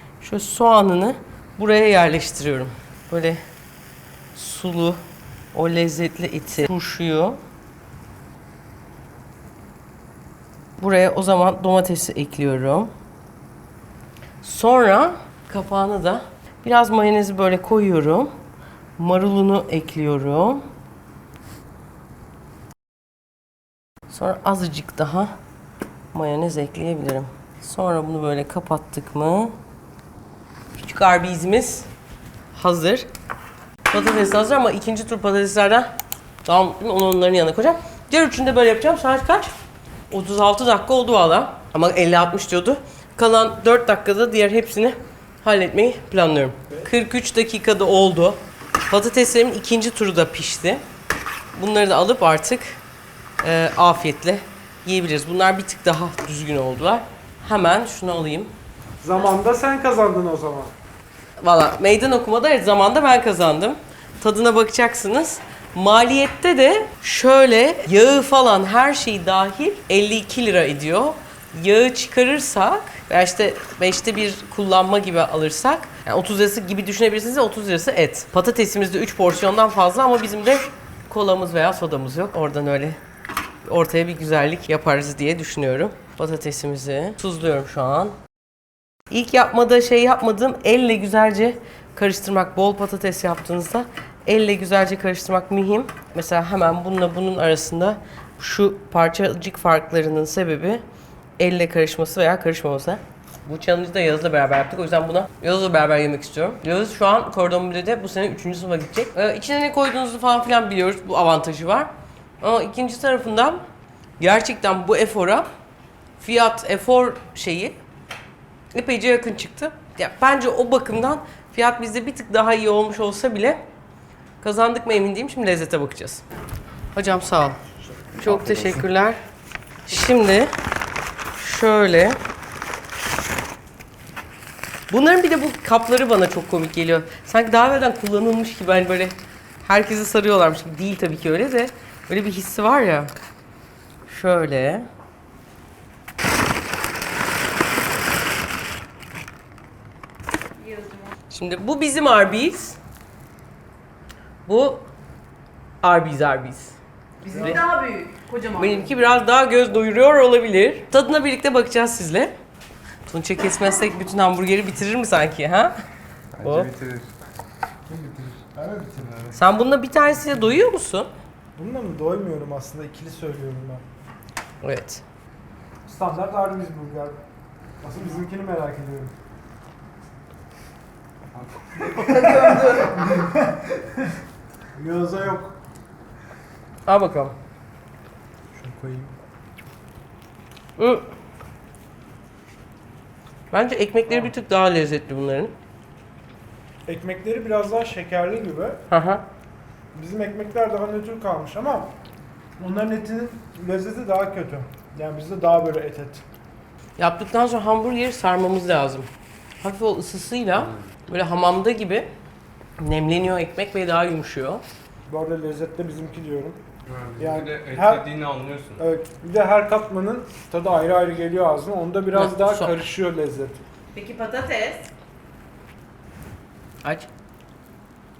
şöyle soğanını buraya yerleştiriyorum. Böyle sulu o lezzetli eti, turşuyu buraya o zaman domatesi ekliyorum. Sonra kapağını da biraz mayonezi böyle koyuyorum. Marulunu ekliyorum. Sonra azıcık daha mayonez ekleyebilirim. Sonra bunu böyle kapattık mı? Küçük arbizimiz hazır. Patates hazır ama ikinci tur patateslerden daha mutluyum. Onu onların yanına koyacağım. Diğer üçünü de böyle yapacağım. Saat kaç? 36 dakika oldu valla. Ama 50-60 diyordu. Kalan 4 dakikada diğer hepsini halletmeyi planlıyorum. 43 dakikada oldu. Patateslerimin ikinci turu da pişti. Bunları da alıp artık e, afiyetle yiyebiliriz. Bunlar bir tık daha düzgün oldular. Hemen şunu alayım. Zamanda sen kazandın o zaman. Valla meydan okumada evet zamanda ben kazandım. Tadına bakacaksınız. Maliyette de şöyle yağı falan her şey dahil 52 lira ediyor. Yağı çıkarırsak veya işte 5'te bir kullanma gibi alırsak yani 30 lirası gibi düşünebilirsiniz 30 lirası et. Patatesimiz de 3 porsiyondan fazla ama bizim de kolamız veya sodamız yok. Oradan öyle ortaya bir güzellik yaparız diye düşünüyorum. Patatesimizi tuzluyorum şu an. İlk yapmada şey yapmadığım elle güzelce karıştırmak. Bol patates yaptığınızda elle güzelce karıştırmak mühim. Mesela hemen bununla bunun arasında şu parçacık farklarının sebebi elle karışması veya karışmaması. Bu challenge'ı da Yağız'la beraber yaptık. O yüzden buna Yağız'la beraber yemek istiyorum. Yağız şu an Cordon Bleu'de bu sene 3. sınıfa gidecek. Ee, içine ne koyduğunuzu falan filan biliyoruz. Bu avantajı var. Ama ikinci tarafından gerçekten bu efora fiyat efor şeyi epeyce yakın çıktı. Ya bence o bakımdan fiyat bizde bir tık daha iyi olmuş olsa bile kazandık mı emin değilim. Şimdi lezzete bakacağız. Hocam sağ ol. Çok teşekkürler. Şimdi şöyle Bunların bir de bu kapları bana çok komik geliyor. Sanki daha evvelden kullanılmış gibi hani böyle herkesi sarıyorlarmış gibi. Değil tabii ki öyle de. Böyle bir hissi var ya. Şöyle. Şimdi bu bizim Arby's. Bu Arby's Arby's. Bizimki daha büyük. Kocaman. Benimki biraz daha göz doyuruyor olabilir. Tadına birlikte bakacağız sizle. Tuğçe kesmezsek bütün hamburgeri bitirir mi sanki ha? Bence Hop. bitirir. Kim bitirir? Ben mi bitiririm? Sen bununla bir tanesiyle doyuyor musun? Bununla mı doymuyorum aslında ikili söylüyorum ben. Evet. Standart Arby's burger. Asıl bizimkini merak ediyorum. Yağız'a yok. Al bakalım. Şunu koyayım. Hı. Bence ekmekleri bir tık daha lezzetli bunların. Ekmekleri biraz daha şekerli gibi. Hı hı. Bizim ekmekler daha nötr kalmış ama onların etinin lezzeti daha kötü. Yani bizde daha böyle et et. Yaptıktan sonra hamburgeri sarmamız lazım. Hafif o ısısıyla böyle hamamda gibi nemleniyor ekmek ve daha yumuşuyor. Bu arada lezzette bizimki diyorum. Yani Yani de her- anlıyorsun. Evet. Bir de her katmanın tadı ayrı ayrı geliyor ağzına. Onda biraz Hı, daha so- karışıyor lezzet. Peki patates? Aç.